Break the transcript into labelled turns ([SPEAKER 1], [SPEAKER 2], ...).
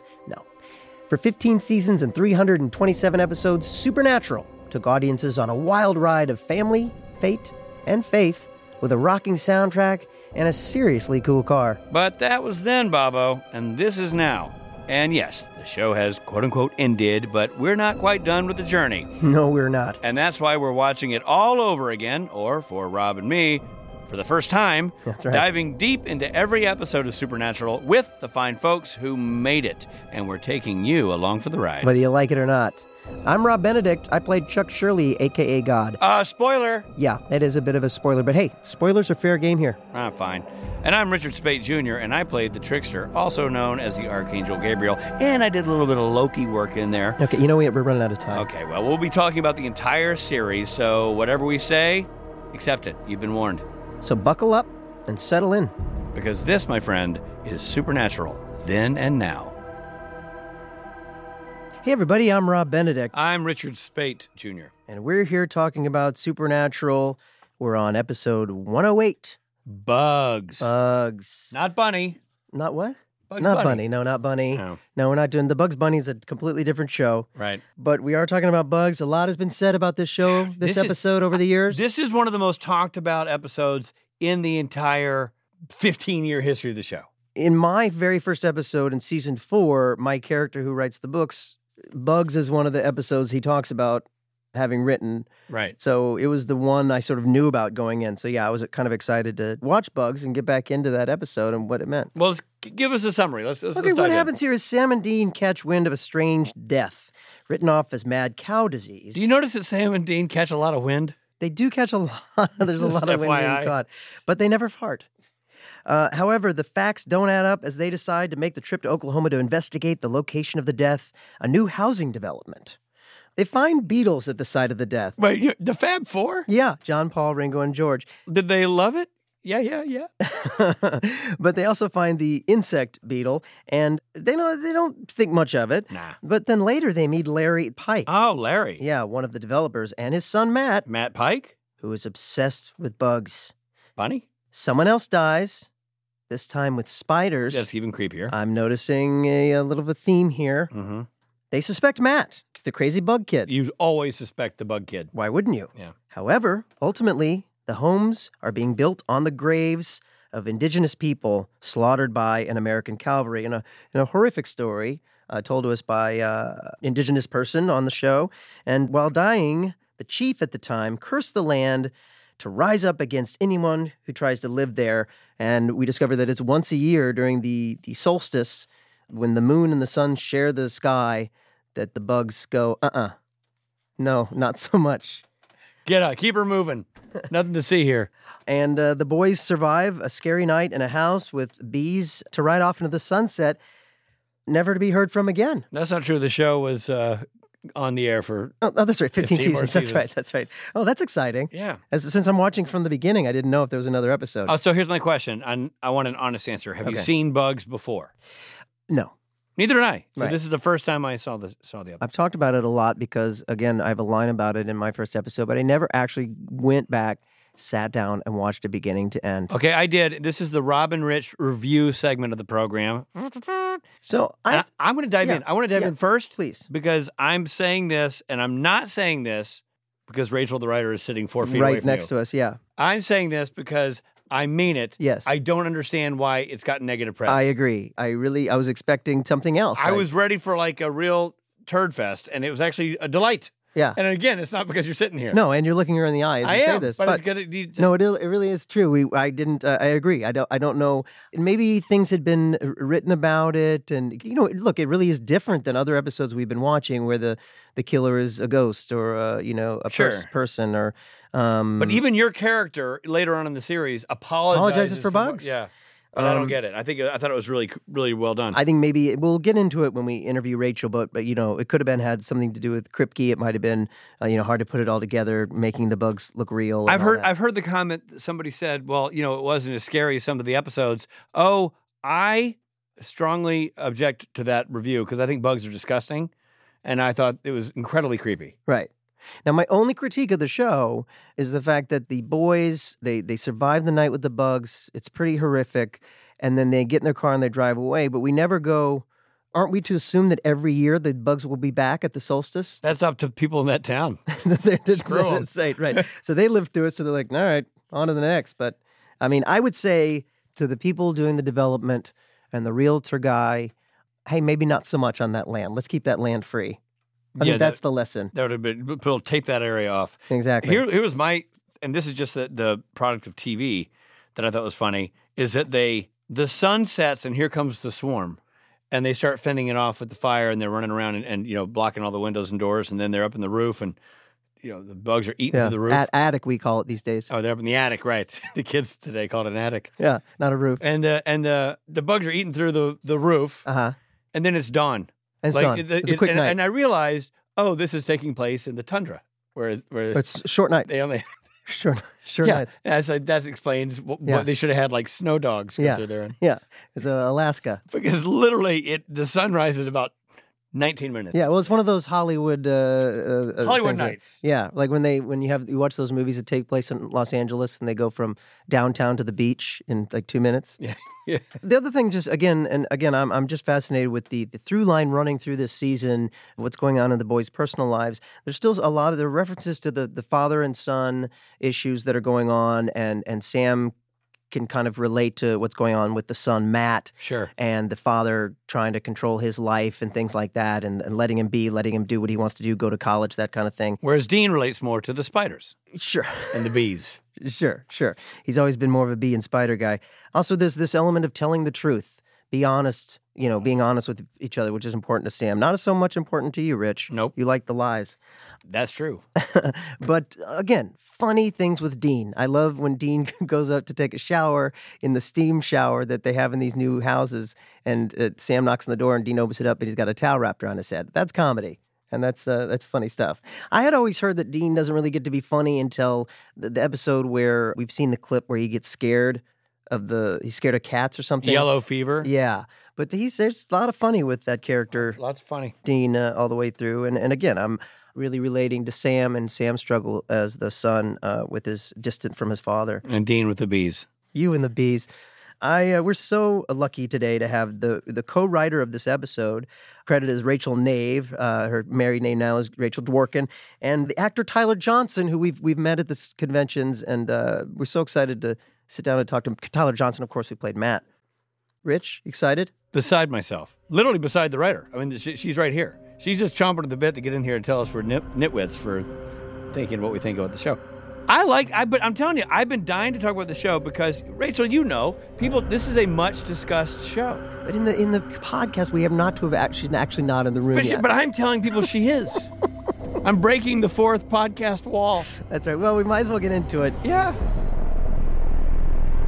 [SPEAKER 1] No. For 15 seasons and 327 episodes, Supernatural took audiences on a wild ride of family, fate, and faith with a rocking soundtrack and a seriously cool car.
[SPEAKER 2] But that was then, Bobo, and this is now. And yes, the show has quote unquote ended, but we're not quite done with the journey.
[SPEAKER 1] No, we're not.
[SPEAKER 2] And that's why we're watching it all over again, or for Rob and me, for the first time,
[SPEAKER 1] That's right.
[SPEAKER 2] diving deep into every episode of Supernatural with the fine folks who made it. And we're taking you along for the ride.
[SPEAKER 1] Whether you like it or not. I'm Rob Benedict. I played Chuck Shirley, aka God.
[SPEAKER 2] uh, spoiler!
[SPEAKER 1] Yeah, that is a bit of a spoiler, but hey, spoilers are fair game here.
[SPEAKER 2] Ah, fine. And I'm Richard Spate Jr., and I played the Trickster, also known as the Archangel Gabriel. And I did a little bit of Loki work in there.
[SPEAKER 1] Okay, you know what? We're running out of time.
[SPEAKER 2] Okay, well, we'll be talking about the entire series, so whatever we say, accept it. You've been warned.
[SPEAKER 1] So buckle up and settle in.
[SPEAKER 2] Because this, my friend, is supernatural, then and now.
[SPEAKER 1] Hey, everybody, I'm Rob Benedict,
[SPEAKER 2] I'm Richard Spate Jr.
[SPEAKER 1] and we're here talking about Supernatural. We're on episode 108
[SPEAKER 2] Bugs.
[SPEAKER 1] Bugs.
[SPEAKER 2] Not Bunny.
[SPEAKER 1] Not what?
[SPEAKER 2] Bugs
[SPEAKER 1] not bunny. No, not Bunny.
[SPEAKER 2] Oh,
[SPEAKER 1] No, we're not doing the Bugs Bunny. is a completely different show,
[SPEAKER 2] right.
[SPEAKER 1] but we are talking about bugs. A lot has been said about this show,
[SPEAKER 2] Dude,
[SPEAKER 1] this,
[SPEAKER 2] this is-
[SPEAKER 1] episode over the years.
[SPEAKER 2] This is one of the most talked about episodes in the entire 15 year history of the show.
[SPEAKER 1] in my very first episode in season four, my character who writes the books, Bugs is one of the episodes he talks about having written.
[SPEAKER 2] Right.
[SPEAKER 1] So it was the one I sort of knew about going in. So yeah, I was uh, kind of excited to watch Bugs and get back into that episode and what it meant.
[SPEAKER 2] Well, let's, g- give us a summary. Let's, let's
[SPEAKER 1] Okay,
[SPEAKER 2] let's
[SPEAKER 1] what
[SPEAKER 2] dive in.
[SPEAKER 1] happens here is Sam and Dean catch wind of a strange death, written off as mad cow disease.
[SPEAKER 2] Do you notice that Sam and Dean catch a lot of wind?
[SPEAKER 1] They do catch a lot. There's a
[SPEAKER 2] Just
[SPEAKER 1] lot of wind being
[SPEAKER 2] FYI.
[SPEAKER 1] caught, but they never fart. Uh, however, the facts don't add up as they decide to make the trip to Oklahoma to investigate the location of the death, a new housing development. They find beetles at the site of the death.
[SPEAKER 2] Wait, you- the Fab Four?
[SPEAKER 1] Yeah, John, Paul, Ringo, and George.
[SPEAKER 2] Did they love it? Yeah, yeah, yeah.
[SPEAKER 1] but they also find the insect beetle, and they know they don't think much of it.
[SPEAKER 2] Nah.
[SPEAKER 1] But then later they meet Larry Pike.
[SPEAKER 2] Oh, Larry.
[SPEAKER 1] Yeah, one of the developers, and his son Matt,
[SPEAKER 2] Matt Pike?
[SPEAKER 1] who is obsessed with bugs.
[SPEAKER 2] Bunny?
[SPEAKER 1] Someone else dies, this time with spiders.
[SPEAKER 2] That's even creepier.
[SPEAKER 1] I'm noticing a, a little of a theme here.
[SPEAKER 2] hmm
[SPEAKER 1] They suspect Matt, the crazy bug kid.
[SPEAKER 2] You always suspect the bug kid.
[SPEAKER 1] Why wouldn't you?
[SPEAKER 2] Yeah.
[SPEAKER 1] However, ultimately, the homes are being built on the graves of indigenous people slaughtered by an American cavalry in a, in a horrific story uh, told to us by uh, indigenous person on the show. And while dying, the chief at the time cursed the land to rise up against anyone who tries to live there. And we discover that it's once a year during the, the solstice when the moon and the sun share the sky that the bugs go, uh-uh, no, not so much.
[SPEAKER 2] Get up. Keep her moving. Nothing to see here.
[SPEAKER 1] And uh, the boys survive a scary night in a house with bees to ride off into the sunset, never to be heard from again.
[SPEAKER 2] That's not true. The show was uh, on the air for.
[SPEAKER 1] Oh, oh, that's right, 15,
[SPEAKER 2] 15 more
[SPEAKER 1] seasons. That's
[SPEAKER 2] seasons.
[SPEAKER 1] right, that's right. Oh, that's exciting.
[SPEAKER 2] Yeah.
[SPEAKER 1] As, since I'm watching from the beginning, I didn't know if there was another episode.
[SPEAKER 2] Oh, so here's my question. I, I want an honest answer. Have you
[SPEAKER 1] Okay.
[SPEAKER 2] seen Bugs before?
[SPEAKER 1] no,
[SPEAKER 2] Neither did I. So
[SPEAKER 1] Right. Uh,
[SPEAKER 2] this is the first time I saw the saw the episode.
[SPEAKER 1] I've talked about it a lot because, again, I have a line about it in my first episode, but I never actually went back, sat down, and watched the beginning to end.
[SPEAKER 2] Okay, I did. This is the Robin Rich review segment of the program. And
[SPEAKER 1] So I,
[SPEAKER 2] I, I'm going to dive
[SPEAKER 1] yeah,
[SPEAKER 2] in. I want to dive
[SPEAKER 1] yeah.
[SPEAKER 2] in first
[SPEAKER 1] please,
[SPEAKER 2] because I'm saying this, and I'm not saying this because Rachel, the writer, is sitting four feet away
[SPEAKER 1] right
[SPEAKER 2] from
[SPEAKER 1] next
[SPEAKER 2] you.
[SPEAKER 1] to us. Yeah,
[SPEAKER 2] I'm saying this because I mean it.
[SPEAKER 1] yes.
[SPEAKER 2] I don't understand why it's got negative press.
[SPEAKER 1] I agree. I really, I was expecting something else.
[SPEAKER 2] I was ready for like a real turd fest, and it was actually a delight.
[SPEAKER 1] yeah.
[SPEAKER 2] And again, it's not because you're sitting here.
[SPEAKER 1] No, and you're looking her in the eye as
[SPEAKER 2] I
[SPEAKER 1] you
[SPEAKER 2] am.
[SPEAKER 1] say this.
[SPEAKER 2] but,
[SPEAKER 1] But
[SPEAKER 2] it's gonna- you-
[SPEAKER 1] no, it, it really is true. We, I didn't. Uh, I agree. I don't. I don't know. Maybe things had been uh, written about it, and you know, look, it really is different than other episodes we've been watching, where the the killer is a ghost or uh, you know a pers-
[SPEAKER 2] Sure.
[SPEAKER 1] person or. Um,
[SPEAKER 2] but even your character later on in the series apologizes,
[SPEAKER 1] Apologizes for
[SPEAKER 2] bu-
[SPEAKER 1] bugs?
[SPEAKER 2] Yeah, but I
[SPEAKER 1] Um,
[SPEAKER 2] don't get it. I think I thought it was really really well done.
[SPEAKER 1] I think maybe it- we'll get into it when we interview Rachel, but but you know it could have been had something to do with Kripke. It might have been uh, you know hard to put it all together, making the bugs look real. and
[SPEAKER 2] I've
[SPEAKER 1] all
[SPEAKER 2] heard
[SPEAKER 1] that.
[SPEAKER 2] I've heard the comment that somebody said, well, you know, it wasn't as scary as some of the episodes. Oh, I strongly object to that review because I think bugs are disgusting, and I thought it was incredibly creepy.
[SPEAKER 1] right. Now, my only critique of the show is the fact that the boys they they survive the night with the bugs. It's pretty horrific, and then they get in their car and they drive away. But we never go. Aren't we to assume that every year the bugs will be back at the solstice?
[SPEAKER 2] That's up to people in that town.
[SPEAKER 1] they're just
[SPEAKER 2] Screw 'em.
[SPEAKER 1] that's right, right. so they lived through it, so they're like, all right, on to the next. But I mean, I would say to the people doing the development and the realtor guy, hey, maybe not so much on that land. Let's keep that land free. I
[SPEAKER 2] Yeah,
[SPEAKER 1] think
[SPEAKER 2] that-
[SPEAKER 1] that's the lesson.
[SPEAKER 2] That would have been, people take that area off.
[SPEAKER 1] Exactly.
[SPEAKER 2] Here, here was my, and this is just the, the product of TV that I thought was funny is that they the sun sets and here comes the swarm, and they start fending it off with the fire and they're running around and, and you know blocking all the windows and doors and then they're up in the roof and you know the bugs are eating
[SPEAKER 1] yeah.
[SPEAKER 2] through the roof.
[SPEAKER 1] At- attic, we call it these days.
[SPEAKER 2] oh, they're up in the attic, right? the kids today call it an attic.
[SPEAKER 1] Yeah, not a roof.
[SPEAKER 2] And the and the the bugs are eating through the the roof,
[SPEAKER 1] Uh huh.
[SPEAKER 2] and then it's dawn.
[SPEAKER 1] And it's
[SPEAKER 2] Like,
[SPEAKER 1] done.
[SPEAKER 2] it-
[SPEAKER 1] it's a
[SPEAKER 2] it-
[SPEAKER 1] quick
[SPEAKER 2] and,
[SPEAKER 1] night.
[SPEAKER 2] and I realized, oh, this is taking place in the tundra where where
[SPEAKER 1] But it's short night.
[SPEAKER 2] they only
[SPEAKER 1] Short, short
[SPEAKER 2] yeah,
[SPEAKER 1] nights.
[SPEAKER 2] that's like, that explains what,
[SPEAKER 1] Yeah.
[SPEAKER 2] what they should have had like snow dogs go
[SPEAKER 1] Yeah.
[SPEAKER 2] through there. And,
[SPEAKER 1] Yeah. It's uh, Alaska.
[SPEAKER 2] because literally, it the sunrise is about 19 minutes.
[SPEAKER 1] Yeah. Well, it's one of those Hollywood. Uh, uh, uh,
[SPEAKER 2] Hollywood
[SPEAKER 1] things where-
[SPEAKER 2] nights.
[SPEAKER 1] Yeah, like when they when you have you watch those movies that take place in Los Angeles and they go from downtown to the beach in like two minutes.
[SPEAKER 2] Yeah. Yeah.
[SPEAKER 1] The other thing, just again and again, I'm I'm just fascinated with the the through line running through this season. What's going on in the boys' personal lives? There's still a lot of the references to the the father and son issues that are going on, and and Sam can kind of relate to what's going on with the son Matt
[SPEAKER 2] Sure.
[SPEAKER 1] and the father trying to control his life and things like that and, and letting him be letting him do what he wants to do go to college that kind of thing
[SPEAKER 2] Whereas Dean relates more to the spiders
[SPEAKER 1] sure
[SPEAKER 2] and the bees.
[SPEAKER 1] Sure, sure. He's always been more of a bee and spider guy. Also, there's this element of telling the truth, be honest, you know, being honest with each other, which is important to Sam. Not so much important to you, Rich.
[SPEAKER 2] Nope.
[SPEAKER 1] You like the lies.
[SPEAKER 2] That's true.
[SPEAKER 1] But uh, again, funny things with Dean. I love when Dean goes out to take a shower in the steam shower that they have in these new houses, and uh, Sam knocks on the door, and Dean opens it up, and he's got a towel wrapped around his head. That's comedy. And that's uh, that's funny stuff. I had always heard that Dean doesn't really get to be funny until the, the episode where we've seen the clip where he gets scared of the he's scared of cats or something.
[SPEAKER 2] Yellow fever.
[SPEAKER 1] Yeah, but he's there's a lot of funny with that character.
[SPEAKER 2] Lots of funny.
[SPEAKER 1] Dean uh, all the way through. And and again, I'm really relating to Sam and Sam's struggle as the son uh, with his distant from his father.
[SPEAKER 2] And Dean with the bees.
[SPEAKER 1] You and the bees. I uh, we're so lucky today to have the the co-writer of this episode credited as Rachel Nave. Uh, her married name now is Rachel Dworkin, and the actor Tyler Johnson, who we've we've met at this conventions, and uh, we're so excited to sit down and talk to him. Tyler Johnson, of course, who played Matt. Rich, excited?
[SPEAKER 2] Beside myself. Literally beside the writer. I mean, she, she's right here. She's just chomping at the bit to get in here and tell us we're nip, nitwits for thinking what we think about the show. I like, I but I'm telling you, I've been dying to talk about the show because Rachel, you know, people, this is a much discussed show.
[SPEAKER 1] But in the in the podcast, we have not to have actually actually not in the room
[SPEAKER 2] But, she,
[SPEAKER 1] yet.
[SPEAKER 2] but I'm telling people she is. I'm breaking the fourth podcast wall.
[SPEAKER 1] That's right. Well, we might as well get into it.
[SPEAKER 2] Yeah.